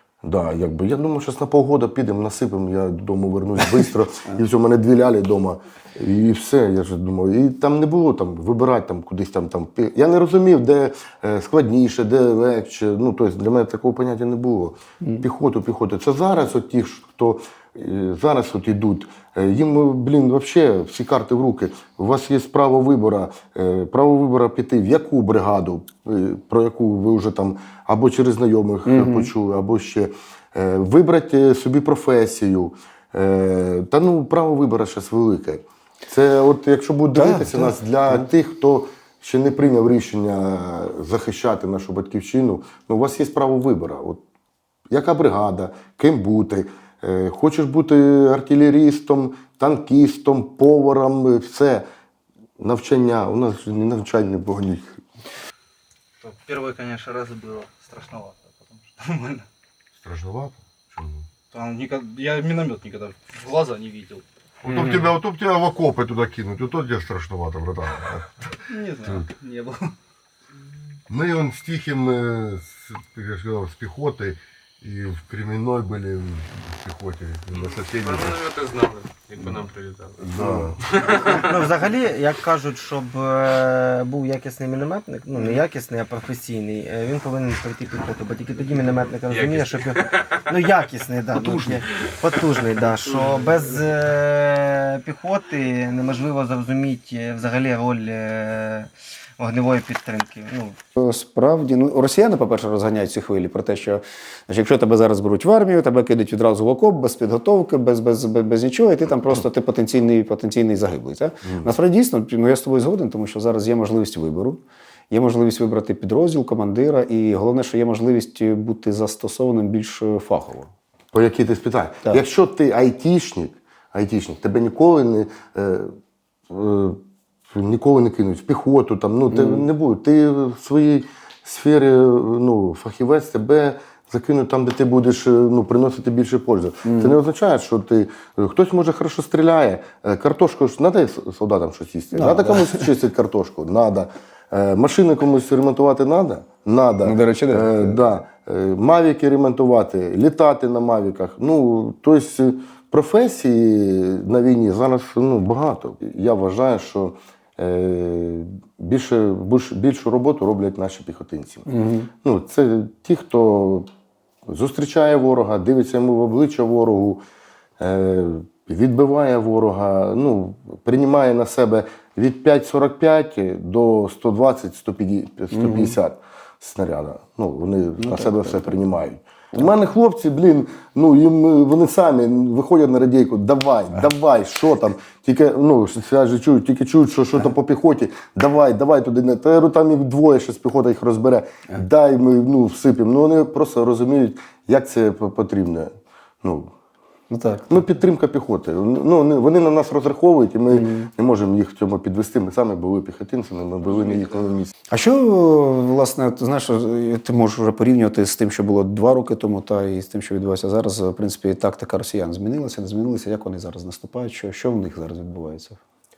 Да, якби. Я думаю, що на погода підемо, насипемо, я додому вернусь швидко. і все, в мене дві лялі вдома. І все, я ж думав. І там не було там вибирати там кудись там. там. Я не розумів, де е, складніше, де легше. Ну, тобто для мене такого поняття не було. Піхоту, піхоту. Це зараз от ті, хто зараз от ідуть. е, Їм, блін, взагалі всі карти в руки. У вас є право вибору, е, право вибору піти в яку бригаду, е, про яку ви вже там або через знайомих е, почули, або ще е, вибрати собі професію. Е, Та ну право вибору зараз велике. Це от якщо будуть дивитися так, нас для тих, хто ще не прийняв рішення захищати нашу батьківщину, ну у вас є право вибору. От яка бригада, ким бути. Хочеш бути артилерістом, танкістом, поваром, все навчання. У нас не навчальний богній. Первые, конечно, разы было страшновато, потому что нормально. Страшновато? Почему? Ну? Там никогда, я миномет никогда в глаза не видел. Вот mm. тебя, вот тебя в окопы туда кинуть, вот тут тебе страшновато, братан. Не знаю, не было. Ну Мы он с Тихим, э, с, как я сказал, с пехотой і в Кремінной були в піхоті, на соседній. Міномети знали, якби нам прилітали. Да. Ну, взагалі, як кажуть, щоб е, був якісний мінометник, ну не якісний, а професійний, е, він повинен пройти піхоту, бо тільки тоді мінометник розуміє, що пі... ну якісний, да, потужний, ну, потужний, да, що без е, піхоти неможливо зрозуміти е, взагалі роль е, вогневої підтримки. Ну, Справді, ну росіяни, по-перше, розганяють ці хвилі про те, що значить, якщо тебе зараз беруть в армію, тебе кидають відразу в окоп, без підготовки, без, без, без, без нічого, і ти там просто ти потенційний, потенційний загиблий. Так? Насправді дійсно, ну я з тобою згоден, тому що зараз є можливість вибору. Є можливість вибрати підрозділ, командира, і головне, що є можливість бути застосованим більш фахово. По якій ти спитаєш. Якщо ти айтішник, айтішник, тебе ніколи не, е, е, ніколи не кинуть в піхоту, там, ну, ти не буде. Ти в своїй сфері ну, фахівець тебе закинуть там, де ти будеш е, ну, приносити більше пользу. Це не означає, що ти. е, Хтось може хорошо стріляє. Е, Картошку ж треба солдатам щось їсти. Треба комусь чистити картошку. Надо. Машини комусь ремонтувати треба? Надо. Ну, до речі, да. Е, да. Мавіки ремонтувати, літати на мавіках. Ну, тобто професії на війні зараз ну, багато. Я вважаю, що більше, більш, більшу роботу роблять наші піхотинці. Ну, це ті, хто зустрічає ворога, дивиться йому в обличчя ворогу, е, відбиває ворога, ну, приймає на себе від 5,45 до 120-150 150 снаряда. Ну, вони на себе все приймають. У мене хлопці, блін, ну їм е, вони самі виходять на радійку, давай, давай, що там. Тільки, ну, я ж чую, тільки чують, що, що там по піхоті, давай, давай туди не. Та там їх двоє, ще з піхота їх розбере. Дай ми ну, всипемо. Ну вони просто розуміють, як це потрібно. Ну, Ну так. ну, підтримка піхоти. Ну, вони- вони на нас розраховують, і ми не можемо їх в цьому підвести. Ми самі були піхотинцями, ми були на їхньому місці. А що, власне, ти знаєш, ти можеш вже порівнювати з тим, що було два роки тому, та і з тим, що відбувається зараз. В принципі, тактика росіян змінилася, не змінилася. Як вони зараз наступають? Що, що в них зараз відбувається?